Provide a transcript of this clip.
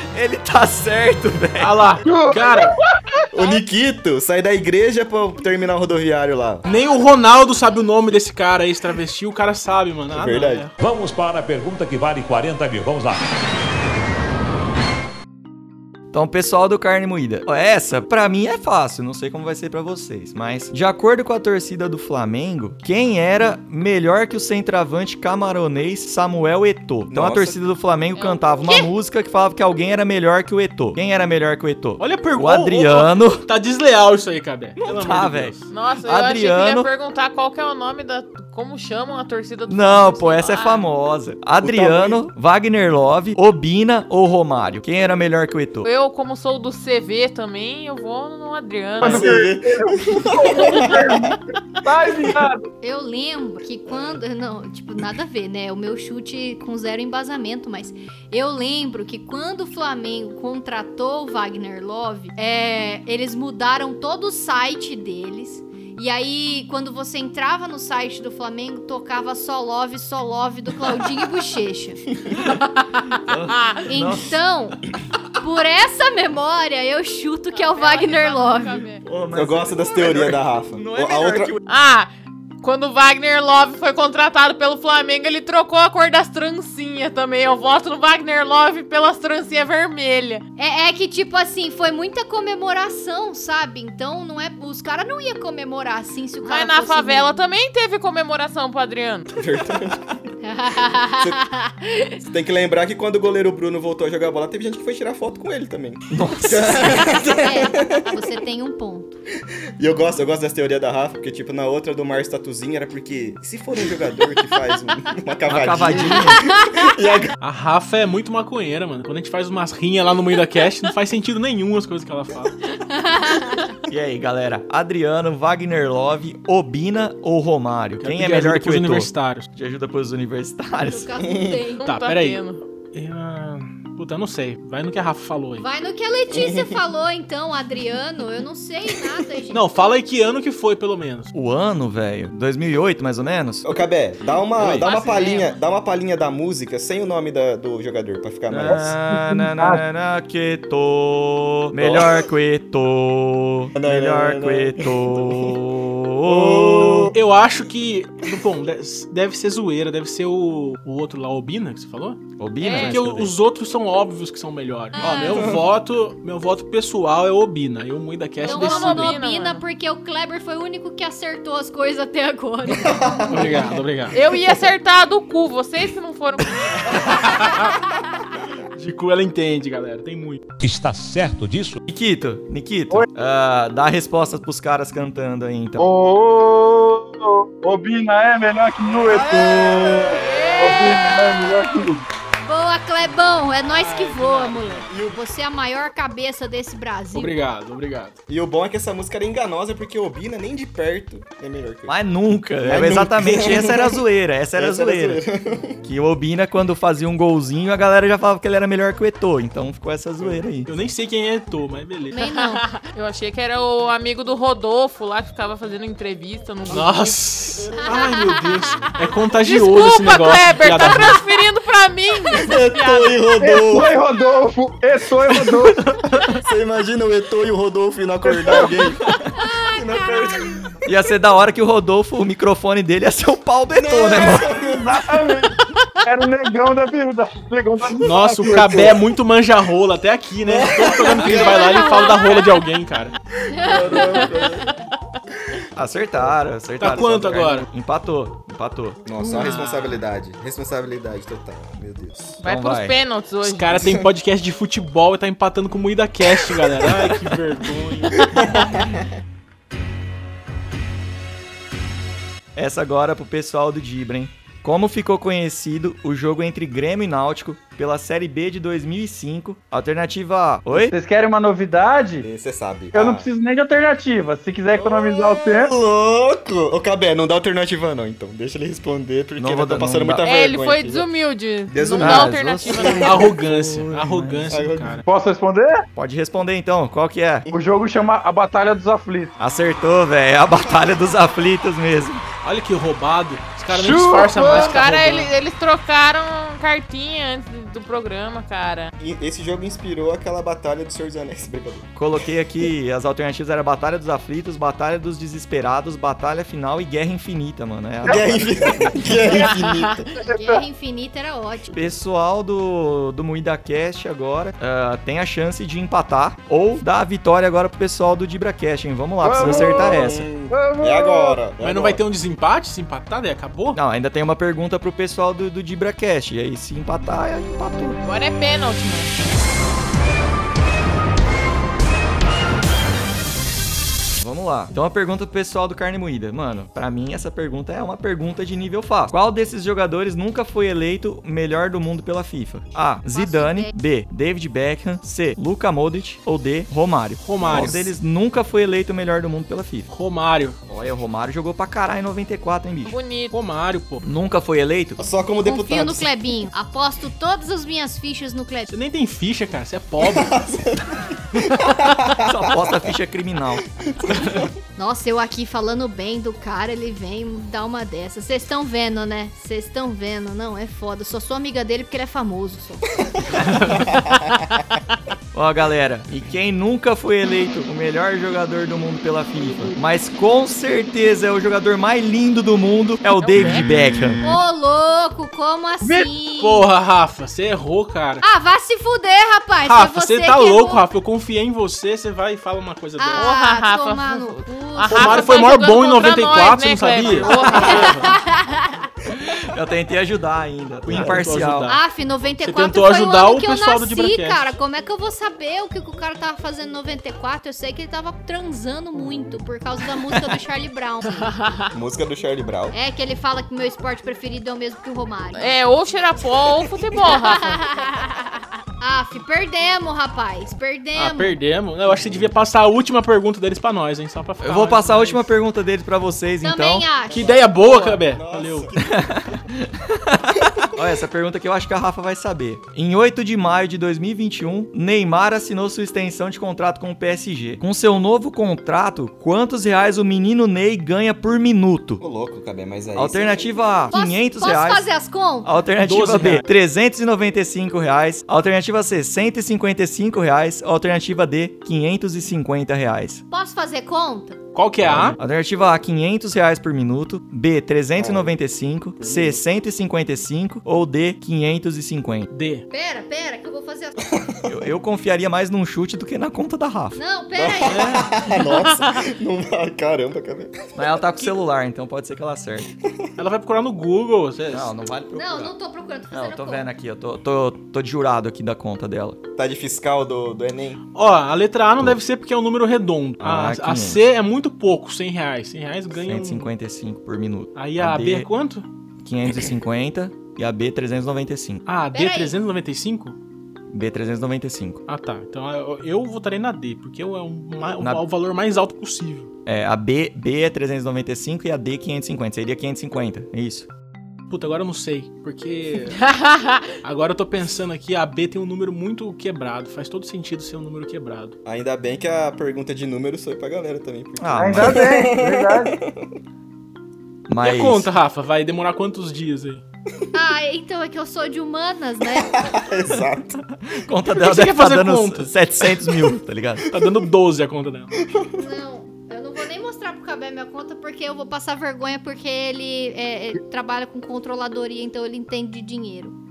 Ele tá certo, velho. Ah lá, cara, o Nikito sai da igreja pra terminar o rodoviário lá. nem o Ronaldo sabe o nome desse cara aí, esse travesti, o cara sabe, mano. Ah, não, Verdade. é. Vamos para a pergunta que vale 40 mil. Vamos lá. Então, pessoal do Carne Moída, ó, essa pra mim é fácil, não sei como vai ser pra vocês, mas de acordo com a torcida do Flamengo, quem era melhor que o centroavante camaronês Samuel Eto'o? Então a Nossa. torcida do É Flamengo cantava uma música que falava que alguém era melhor que o Eto'o. Quem era melhor que o Eto'o? Olha a o pergunta. Adriano. Tá desleal isso aí, Cabé. Pelo amor tá, de Deus. velho. Nossa, eu achei que ele Adriano. ia perguntar qual que é o nome da. Como chamam a torcida do Não, Flamengo, assim, ah, pô, sei essa é lá. famosa. Adriano, Wagner Love, Obina ou Romário? Quem era melhor que o Eto'o? Eu, como sou do CV também, eu vou no Adriano. Você é vê. Sai, viado. Eu lembro que quando. Não, tipo, nada a ver, né? O meu chute com zero embasamento, mas eu lembro que quando o Flamengo contratou o Wagner Love, é, eles mudaram todo o site deles. E aí, quando você entrava no site do Flamengo, tocava só Love, só Love do Claudinho e Bochecha. Então, por essa memória, eu chuto que é o Ela que Wagner tá no Love. cabelo. Eu gosto das teorias da Rafa. Não é a melhor outra, que Ah, quando o Wagner Love foi contratado pelo Flamengo, ele trocou a cor das trancinhas também. Eu voto no Wagner Love pelas trancinhas vermelhas. É, é que, tipo assim, foi muita comemoração, sabe? Então, não é. Os caras não iam comemorar assim se o cara. Mas na fosse favela também teve comemoração pro Adriano. Tá, bem. Você tem que lembrar que quando o goleiro Bruno voltou a jogar bola, teve gente que foi tirar foto com ele também. Nossa. É, tem um ponto. E eu gosto, eu gosto dessa teoria da Rafa, porque, tipo, na outra do Mar Statuzinho era porque se for um jogador que faz um- uma cavadinha. a... Rafa é muito maconheira, mano. Quando a gente faz umas rinhas lá no meio da cast, não faz sentido nenhum as coisas que ela fala. E aí, galera? Adriano, Wagner Love, Obina ou Romário? Quero Quem é pedir melhor ajuda que o pros Eto'o? universitários. De ajuda pros universitários. Não tá, tá peraí. tendo. Eu, ah, Puta, eu não sei. Vai no que a Rafa falou aí. Vai no que a Letícia falou, então, Adriano. Eu não sei nada, gente. Não, fala aí que ano que foi, pelo menos. O ano, velho? 2008, mais ou menos? Ô, Cabé, dá uma, Oi. dá uma Faço palhinha, ideia. dá uma palhinha da música sem o nome da- do jogador pra ficar mais. Na, na, na, na, na, que tô. Melhor que o Eto'o, Melhor que o Eto'o. Eu acho que. Bom, de- deve ser zoeira, deve ser o, o outro lá, o Obina, que você falou? Obina? É, Porque o- os outros são óbvios que são melhores. Ó, meu voto, meu voto pessoal é Obina. Eu muito da cast Então vamos decido. no Bina, porque o Kleber foi o único que acertou as coisas até agora. Obrigado, obrigado. Eu ia acertar do cu, vocês que não foram. De cu ela entende, galera. Tem muito. Está certo disso? Nikito, Nikito, ah, dá respostas pros caras cantando aí, então. Ô, ô, ô, ô, Bina é melhor que o Eto. Ô, Bina é melhor que o Boa, Clebão. É nós que voa, moleque. Você é a maior cabeça desse Brasil. Obrigado, obrigado. E o bom é que essa música era enganosa porque o Bina nem de perto é melhor que o Mas nunca. Mas é, nunca. Exatamente, essa era a zoeira. Essa era a Essa era a zoeira. que o Obina, quando fazia um golzinho, a galera já falava que ele era melhor que o Eto'o. Então ficou essa zoeira aí. Eu nem sei quem é Tô, mas beleza. Nem não. Eu achei que era o amigo do Rodolfo lá que ficava fazendo entrevista no grupo. Nossa! Ai, meu Deus. É contagioso esse Desculpa, negócio. Kleber, piada tá ruim. transferindo pra mim. Então Eto e Rodolfo. Eto e Rodolfo. Eto e Rodolfo. Você imagina o Eto e o Rodolfo indo acordar alguém? Indo acordar- Ia ser da hora que o Rodolfo, o microfone dele ia ser o pau do Eto'o, né, mano? Exatamente. Era o negão da vida. Negão da vida. Nossa, o Cabé é muito manja rola até aqui, né? Todo programa que ele vai lá, ele fala da rola de alguém, cara. Acertaram, acertaram. Tá quanto Só que- agora? Empatou, empatou. Nossa, é uma responsabilidade. Responsabilidade total. Meu Deus. Vai Então pros vai. pênaltis Os hoje. caras têm podcast de futebol e tá empatando com o Moída Cast, galera. Ai, que vergonha. Essa agora é pro pessoal do Dibra, hein? Como ficou conhecido o jogo entre Grêmio e Náutico pela Série B de 2005? Alternativa A. Oi? Vocês querem uma novidade? Você sabe. Eu não Ah. preciso nem de alternativa. Se quiser economizar o tempo. É Louco! Ô, Cabé, não dá alternativa não, então. Deixa ele responder, porque Não ele vou tá dar- passando não dá. muita vergonha. É, ele foi aqui. desumilde. Desumilde. Não dá Ah, alternativa. você- Arrogância, arrogância do cara. Posso responder? Pode responder então, qual que é? O jogo chama A Batalha dos Aflitos. Acertou, velho. É a batalha dos aflitos mesmo. Olha que roubado. Os caras nem Chupa! disfarçam mais. Os que tá caras, roubando. eles, eles trocaram cartinha antes do programa, cara. E Esse jogo inspirou aquela batalha do Senhor dos Anéis, brincadeira. Coloquei aqui as alternativas era Batalha dos Aflitos, Batalha dos Desesperados, Batalha Final e Guerra Infinita, mano. É a- Guerra infinita. Guerra infinita. Guerra Infinita era ótimo. Pessoal do, do MuidaCast agora ah, tem a chance de empatar ou dar a vitória agora pro pessoal do DibraCast, hein? Vamos lá, precisa Vamos! acertar essa. Vamos! É agora. é Mas não agora. vai ter um desempate se empatar? Daí acabou? Não, ainda tem uma pergunta pro pessoal do, do DibraCast. E aí, se empatar, aí empatou. Agora é pênalti, mano. Vamos lá. Então, a pergunta pro pessoal do Carne Moída. Mano, pra mim, essa pergunta é uma pergunta de nível fácil. Qual desses jogadores nunca foi eleito melhor do mundo pela FIFA? A. Zidane. B. David Beckham. C. Luka Modric. Ou D. Romário. Romário. Qual deles nunca foi eleito melhor do mundo pela FIFA? Romário. Olha, o Romário jogou pra caralho em 94, hein, bicho? Bonito. Romário, pô. Nunca foi eleito? Só como Confio deputado. no Clebinho. Aposto todas as minhas fichas no Você Clebinho. nem tem ficha, cara. Você é pobre. Só aposta a ficha criminal. Nossa, eu aqui falando bem do cara, ele vem dar uma dessa. Vocês estão vendo, né? Vocês estão vendo. Não, é foda. Eu Só sou amiga dele porque ele é famoso. Só. Ó, galera, e quem nunca foi eleito o melhor jogador do mundo pela FIFA, mas com certeza é o jogador mais lindo do mundo, é o David Beckham. Ô, louco, como assim? Porra, Rafa. Você errou, cara. Ah, vá se fuder, rapaz. Ah, Foi Rafa, você tá que errou. louco, Rafa. Eu confiei em você. Você vai e fala uma coisa dessa. Ah, Porra, Rafa. tomar no cu. A Romário Rafa foi tá maior jogando bom em contra 94, nós, você não Kleber? sabia? Porra. Eu tentei ajudar ainda. O imparcial. AF, 94 Você tentou foi ajudar o ano o que eu pessoal do nasci, Dibracast. cara. Como é que eu vou saber o que que o cara tava fazendo em 94? Eu sei que ele tava transando muito por causa da música do Charlie Brown. Música do Charlie Brown. É que ele fala que meu esporte preferido é o mesmo que o Romário. É, ou xerapó ou futebol, Rafa. Af, perdemos, rapaz. Perdemos. Ah, perdemos. Não, Eu acho que você devia passar a última pergunta deles pra nós, hein? Só pra ficar. Eu vou passar a última pergunta dele pra vocês, então. Também acho. Que ideia boa, Cabé. Valeu. Olha, essa pergunta que eu acho que a Rafa vai saber. Em 8 de maio de 2021, Neymar assinou sua extensão de contrato com o PSG. Com seu novo contrato, quantos reais o menino Ney ganha por minuto? Ô, louco, Cabé, mas é aí... Alternativa A, Posso, 500 posso reais. fazer as contas? Alternativa 12 B, reais. 395 reais. Alternativa C, 155 reais. Alternativa D, 550 reais. Posso fazer conta? Qual que é a A? Alternativa A, 500 reais por minuto. B, 395. C, 155. Ou D, 550. D. Pera, pera, que eu vou fazer as contas. Eu, eu confiaria mais num chute do que na conta da Rafa. Não, pera aí. É Nossa, não... ah, caramba, Cabé. Mas ela tá com o celular, então pode ser que ela acerte. Ela vai procurar no Google. Você... Não, não vale procurar. Não, não tô procurando, Não, tô fazendo eu a tô conta. vendo aqui, eu tô, tô, tô de jurado aqui da conta dela. Tá de fiscal do, do Enem? Ó, a letra A não deve ser porque é um número redondo. A, Ah, a 500. C é muito pouco, 100 reais. 100 reais ganha. um- 155 por minuto. Aí a B é quanto? 550 e a B 395. Ah, a D Peraí. 395? B 395. Ah, tá. Então eu, eu votarei na D, porque eu- é um ma- o, Na- o valor mais alto possível. É, a B, B é 395 e a D 550. Seria 550, é isso. Puta, agora eu não sei, porque agora eu tô pensando aqui, a B tem um número muito quebrado, faz todo sentido ser um número quebrado. Ainda bem que a pergunta de números foi pra galera também. Porque... Ah, Ainda bem, verdade. mas... E a conta, Rafa? Vai demorar quantos dias aí? Ah, então é que eu sou de humanas, né? Exato. A conta dela Você deve quer estar fazer dando conta? 700 mil, tá ligado? Tá dando 12 a conta dela. Não, eu não vou nem mostrar pro Cabé minha conta porque eu vou passar vergonha porque ele é, é, trabalha com controladoria, então ele entende de dinheiro.